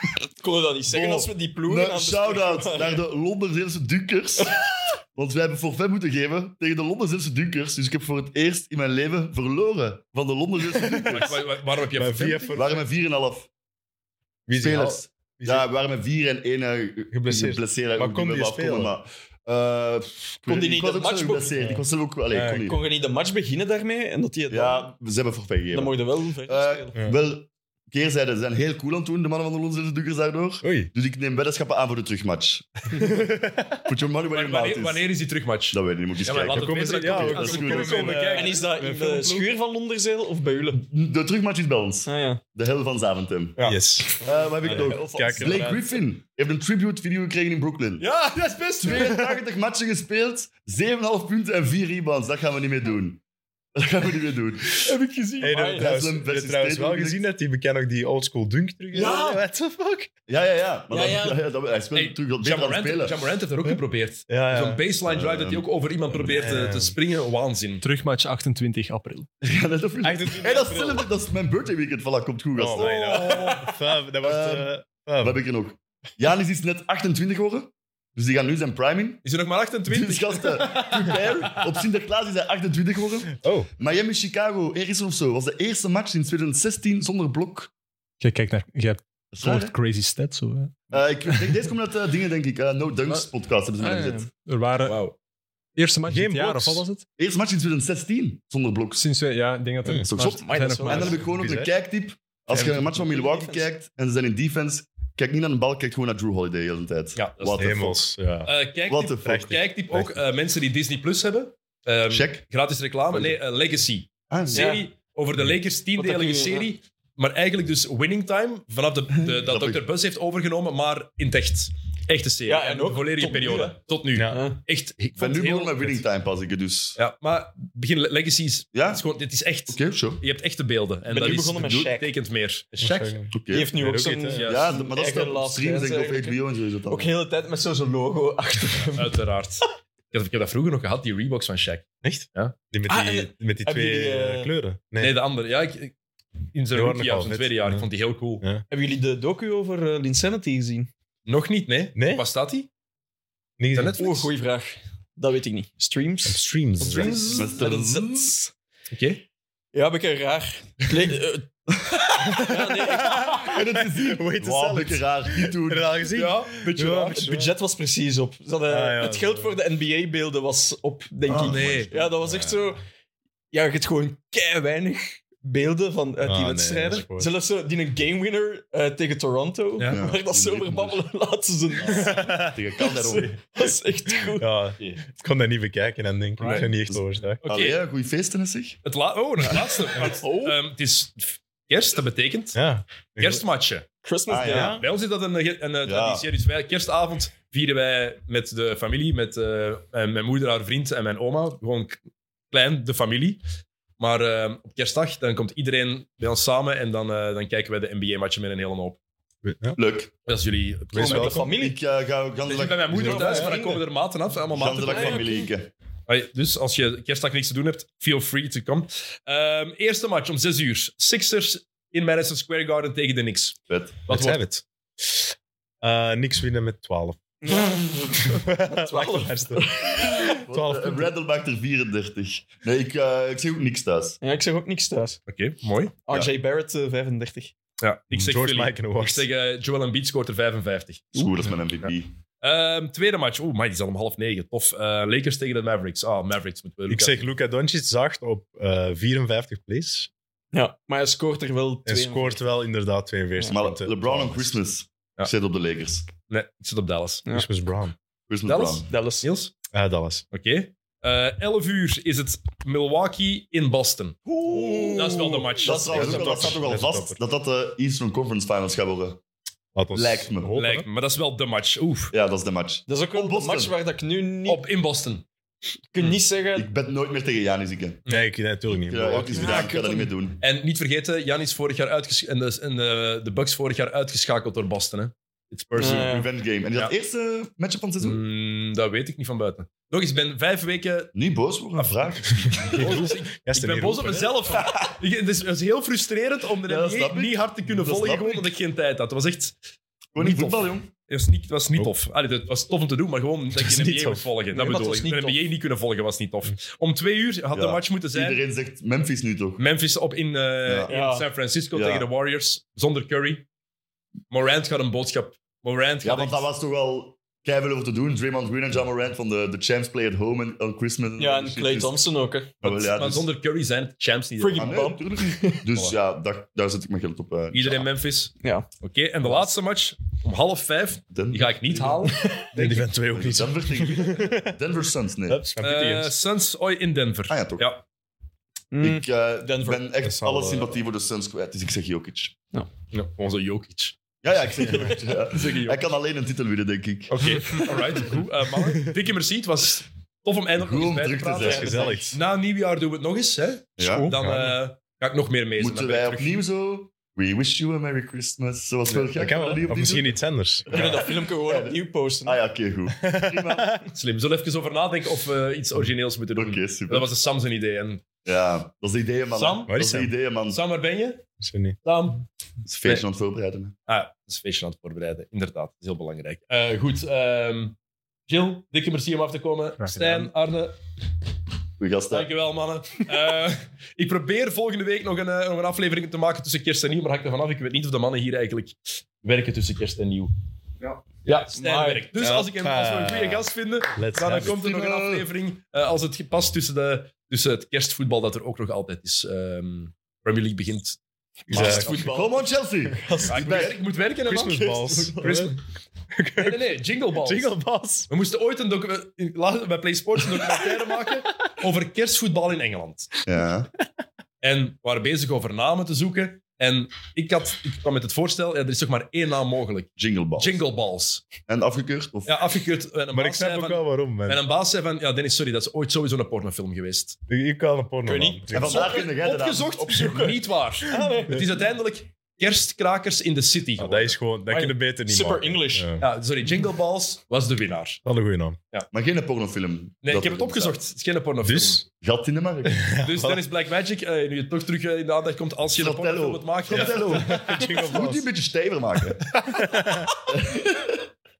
Ik kon dat niet zeggen Wow. als we die ploegen aan een de shout-out strijd naar de Londense Dunkers. Want wij hebben forfait moeten geven tegen de Londense Dunkers. Dus ik heb voor het eerst in mijn leven verloren van de Londense Dunkers. Wa- wa- wa- waarom heb je Bij even VF We voor- waren met 4,5 Wie is die spelers. Wie is Ja, we waren met 4 en 1 Geblesseerd. geblesseerd. geblesseerd Maar Ook kon niet die meer afkomen, spelen? maar, eh, pff, ik Kon weet niet. die niet Ik was de ook zelf matchboek? geblesseerd. Ik was zelf ook... Allee, Ja, ik kon niet. Kon je niet de match beginnen daarmee? En dat die het dan- Ja, ze hebben forfait dan gegeven. mocht je wel verder Eh, spelen. Ja. Wel, keerzijde, ze zijn heel cool aan het doen, de mannen van de Londense Dukkers daardoor. Oei. Dus ik neem weddenschappen aan voor de terugmatch. Put your money Maar where your mouth wanneer, is. wanneer is die terugmatch? Dat weet ik niet, moet je Ja, eens maar laat kijken. het komen weten. ze- ja, dan we kunnen we komen komen ze- komen eh, kijken. En is dat in de filmploeg. schuur van Londerzeel of bij Ulen? De terugmatch is bij ons. Ah ja. De hel van Zaventem. Ja. Yes. Eh wat heb ik Ja, nog? kijk er Blake maar uit. Griffin heeft een tribute video gekregen in Brooklyn. Ja, dat is best. 82 matchen gespeeld, 7,5 punten en 4 rebounds. Dat gaan we niet meer doen. Dat gaan we niet meer doen. heb ik gezien. Hey, Ah, dat, ja. trouwens, Haslam heb je versus trouwens wel Tatum gezien gezien. dat die bekend ook die oldschool dunk terug is? Ja. What the fuck? Ja, ja, ja. Maar Ja, dat- ja. ja, dat- hij speelt Hey, terug beter aan het spelen. Jamorant Jamorant heeft dat ook geprobeerd. Ja, Zo'n baseline drive dat hij ook over iemand probeert eh, te, te springen. Waanzin. Terugmatch 28 april. Ja, dat is ook- 28 Hey, dat, is april. hetzelfde- dat is mijn birthday weekend. Voilà, komt goed, gasten. Oh, my God. Fab, dat wordt... Ehm, eh, fab. Wat heb ik er nog? Janis is net 28 geworden. Dus die gaan nu zijn prime in. Is er nog maar Dus 28? gasten, prepare. Op Sinterklaas is hij 28 geworden. Oh, Miami, Chicago, Erison of zo. was de eerste match sinds 2016 zonder blok. Jij kijkt naar... Jij hebt Dat is een raar, soort crazy stats. Zo, hè. hè? Eh, ik denk, deze komt uit eh, dingen, denk ik. Eh, no Dunks podcast hebben ze mij gezet. Er waren... Wauw. Eerste match Geen dit jaar, bloks. of wat was het? Eerste match in 2016 zonder blok. Sinds wij... Ja, ik denk dat er... Dat is ook maar zot. het Amai, zijn dat nog is En dan maar- heb ik gewoon nog een Bizar. kijktip. Als je naar een match van Milwaukee Defense. kijkt en ze zijn in defense, kijk niet naar de bal, kijk gewoon naar Drew Holiday de hele tijd. Ja, dat is What the hemels. Ja. Eh, kijk, fuck. What die- the fuck. kijk die ook eh, mensen die Disney Plus hebben. Ehm, Check. Gratis reclame. Nee, eh, Legacy. Ah, Een ja. serie over de Lakers, Wat tiendelige dat kun je- serie. Maar eigenlijk dus Winning Time, vanaf de, de, dat Grappig. Dr. Buzz heeft overgenomen, maar in het echt. Echte serie. Ja, en ook de volledige tot nu, periode. hè? tot nu. Ja. Ja. Echt. Ik Ik ben vond het nu heel begonnen met winning vet. time pas ik het dus. Ja, maar begin Le- Legacy is, Ja? het is gewoon, dit is echt. Oké, sure. Je hebt echte beelden. En ben dat nu is, begonnen met bedoel- Shaq. betekent meer. Oké. Die heeft nu Ja, ook dat ook zo'n... iets, hè. Ja, maar dat is Eigen dan op last streams dance denk ik op eigenlijk, HBO en zo is het dan. Ook de hele tijd met zo'n zo'n logo achter hem. Uiteraard. Ik heb, ik heb dat vroeger nog gehad, die Reeboks van Shaq. Echt? Ja. Die met Ah, die, en- met die hebben twee jullie, eh, eh, kleuren. Nee, de andere. Ja, ik, ik- in zijn Die waren rookie jaar, nogal zijn vet. tweede jaar. Ik Ja. vond die heel cool. Ja. Hebben jullie de docu over eh, Linsanity gezien? Nog niet, nee. Nee? Waar staat die? Niet Zijn gezien. Netflix? Oeh, goeie vraag. Dat weet ik niet. Op Streams? streams. Streams? Met Met een een Z. Oké. Ja, ben ik een raar. Het leek- eh, ja, nee, echt. En het is hier. Wait a Wauw, een second. beetje raar. Niet doen. Heb je dat al gezien? Ja, beetje Ja, raar. beetje Het budget was precies op. Ze hadden- Ah, ja, het geld zo. voor de NBA-beelden was op, denk Ah, ik. nee. Ja, dat was echt zo... Ja, je hebt gewoon kei weinig beelden van uit Ah, die nee, wedstrijden. dat is goed. Zelfs zo, die een game winner eh, tegen Toronto, Ja. Ja. waar dat ze over babbelen, laten ze een- Tegen kan daarom. Dat is echt goed. Ja, ik kon dat niet bekijken en denk ik, ik Right. ben niet echt overstag. Oké. Allee, ja, goeie feesten is zich. Het la- oh, het laatste. Want, ehm, het is kerst, dat betekent Oh. Ja. kerstmatchen. Christmas Ah, Day. ja. Bij ons is dat een, een, een Ja. traditie. Dus wij, kerstavond vieren wij met de familie, met eh, en mijn moeder, haar vriend en mijn oma. Gewoon k- klein, de familie. Maar ehm, op kerstdag, dan komt iedereen bij ons samen en dan, eh, dan kijken wij de NBA-matchen met een hele hoop. Ja. Leuk. Dat is jullie... Wees Gewoon met de welkom. familie. Ik eh, ga ook Dat gans is niet bij mijn moeder Ja, thuis, ja, maar dan komen er maten af. Allemaal maten dag erbij. familie. Inke. Allee, Dus als je kerstdag niks te doen hebt, feel free to come. Ehm, eerste match om 6 uur. Sixers in Madison Square Garden tegen de Knicks. Vet. Wat Wat wordt zijn het? Eh, niks winnen met 12. 12. 12 punten. Randall maakt er 34. Nee, ik, eh, ik zeg ook niks thuis. Ja, ik zeg ook niks thuis. Oké, mooi. RJ Barrett, eh, 35. Ja, ik zeg Mm, George Philly. Michael Ik Awards. zeg eh, Joel Embiid scoort er 55. Is goed, dat is mijn MVP. Ehm, tweede match. Oeh, maar die is al om half negen. Tof. Eh, Lakers tegen de Mavericks. Ah, Mavericks moeten we Ik Luka. zeg Luka Doncic zacht op eh, 54 plays. Ja, maar hij scoort er wel En twee. scoort wel inderdaad 42 Maar punten. LeBron en Christmas Ja. zit op de Lakers. Nee, ik zit op Dallas. Ja. Christmas Brown. Christmas Dallas? Brown. Dallas. Niels? Ah, Dallas. Oké. Eh, 11 uur is het Milwaukee in Boston. Dat is wel de match. Dat, is trouwens Ja, ook dat al- is dat staat toch al topper. vast dat dat de Eastern Conference Finals gaat worden. Laat ons Lijkt me. hopen, Lijkt me, maar dat is wel de match. Oeh. Ja, dat is de match. Dat is ook wel een Boston. match waar dat ik nu niet... Op in Boston. Je kunt niet zeggen... Ik ben nooit meer tegen Janis. Ik heb Nee, ik, nee, natuurlijk niet. ja, Maar het is gedaan. Ik ga dat niet meer doen. En niet vergeten, Janis vorig jaar uitges- en, de, en de, de Bucks vorig jaar uitgeschakeld door Boston. Hè? It's personal Ja. revenge game. En die had Ja. eerste matchup van het seizoen. Mm, dat weet ik niet van buiten. Nog eens, ik ben vijf weken... Niet boos worden, een vraag. boos. Ik- Ja, Ik ze ben meer boos op roepen, hè. mezelf. Ik- Het is, het is heel frustrerend om de Ja, dat NBA snap ik. niet hard te kunnen Dat volgen, snap gewoon ik. omdat ik geen tijd had. Het was echt... Gewoon niet voetbal, jong. Het was niet, het was Oh. niet tof. Allee, het was tof om te doen, maar gewoon dat was je de niet NBA tof. moet volgen. maar Dat het bedoel was ik. niet De tof. NBA niet kunnen volgen was niet tof. Om twee uur had de Hm. Ja. match moeten zijn. Iedereen zegt Memphis nu toch? Memphis op in, eh, in Ja. San Francisco Ja. tegen de Warriors, zonder Curry. Morant gaat een boodschap. Morant Ja, gaat want echt- dat was toch wel keihard over te doen. Draymond Green en John Morant van de, de Champs Play at Home en on Christmas. Ja, en shit. Clay Dus- Thompson ook, hè. Ah, wel, ja, maar dus- zonder Curry zijn het champs niet. Friggin- Ah, nee, Bam. natuurlijk niet. Dus ja, daar, daar zet ik mijn geld op. eh. Iedereen Memphis. Ja. Oké, en de laatste match om half vijf. Den- Die ga ik niet halen. Nee, die van twee ook niet. Denver, tegen- Denver Suns, nee. Hups, van Eh, Pittigens. Suns oi, in Denver. Ah ja, toch. Ja. Mm. Ik eh, Denver. ben echt zal, alle eh, sympathie voor de Suns kwijt, dus ik zeg Jokic. Gewoon zo Jokic. Ja, ja, ik zeg Jokic. ja. Zeg je Hij Jokic. kan alleen een titel winnen, denk ik. Oké, alright. Goed, eh, mannen. Dikke merci. Het was tof om eindelijk nog Gewoon eens bij te druk te praten. Dat is zijn. gezellig. Na nieuwjaar doen we het nog eens. Hè? Ja. Dan eh, ga ik nog meer mee. Moeten wij opnieuw zo... We wish you a Merry Christmas. Zoals vorig jaar. Dat kan Gaan we wel. dat Of niet misschien opnieuw iets anders. We kunnen dat filmpje gewoon opnieuw posten. doen? Ah ja, oké, goed. Prima. Slim. Zullen we even over nadenken of we iets origineels moeten doen? Oké, super. Dat was de Sam zijn idee. En Ja, dat is de ideeën, man. Sam? Dat Waar is is de Sam? ideeën, man. Sam, waar ben je? Misschien niet. Sam. Het is feestje aan het voorbereiden. hè. Ah, dat is feestje aan het voorbereiden. Inderdaad, dat is heel belangrijk. Eh, goed. ehm Jill, dikke merci om af te komen. gedaan. Stijn, Arne, Goeie gasten. Dankjewel, mannen. Eh, ik probeer volgende week nog een, eh, nog een aflevering te maken tussen kerst en nieuw, maar hak er vanaf. Ik weet niet of de mannen hier eigenlijk werken tussen kerst en nieuw. Ja, ja Stijn Maar- werkt. Dus als, ik een, als we een goede gast vinden, Let's dan, have it. komt er nog een aflevering eh, als het past tussen, de, tussen het kerstvoetbal dat er ook nog altijd is. Ehm Premier League begint. Dus, Maar- eh, Voetbal. Come on, Chelsea. Ja, ik, moet ben- werken, ik moet werken, hè, man. Christmas balls. Christmas- Nee, nee, nee. Jingle balls. Jingle balls. We moesten ooit een docu- in- laten we bij PlaySports een documentaire maken over kerstvoetbal in Engeland. Ja. En we waren bezig over namen te zoeken. En ik, had, ik kwam met het voorstel, ja, er is toch maar één naam mogelijk. Jingle Ball. Jingle Balls. En afgekeurd? Of... Ja, afgekeurd. En een Maar ik baas snap zei ook van- wel waarom, En man. een baas zei van, ja Dennis, sorry, dat is ooit sowieso een pornofilm geweest. Ik kan een porno. Kun je man. niet? En vandaag kun jij eraan. Opgezocht, niet waar. Het is uiteindelijk kerstkrakers in de city Ah, geworden. dat is gewoon, dat Ah, ja. kunnen beter niet Super maken. English. Ja. Ja, sorry, Jingle Balls was de winnaar. Wel een goede naam. Maar geen pornofilm. Nee, Dat ik heb het er opgezocht. Het is geen pornofilm. Dus, bestaat. Gat in de markt. Dus Dennis Blackmagic, eh, nu je toch terug eh, in de aandacht komt, als je een Fratello. pornofilm moet maken... Fratello. Jingle Moet balls. die een beetje stijver maken.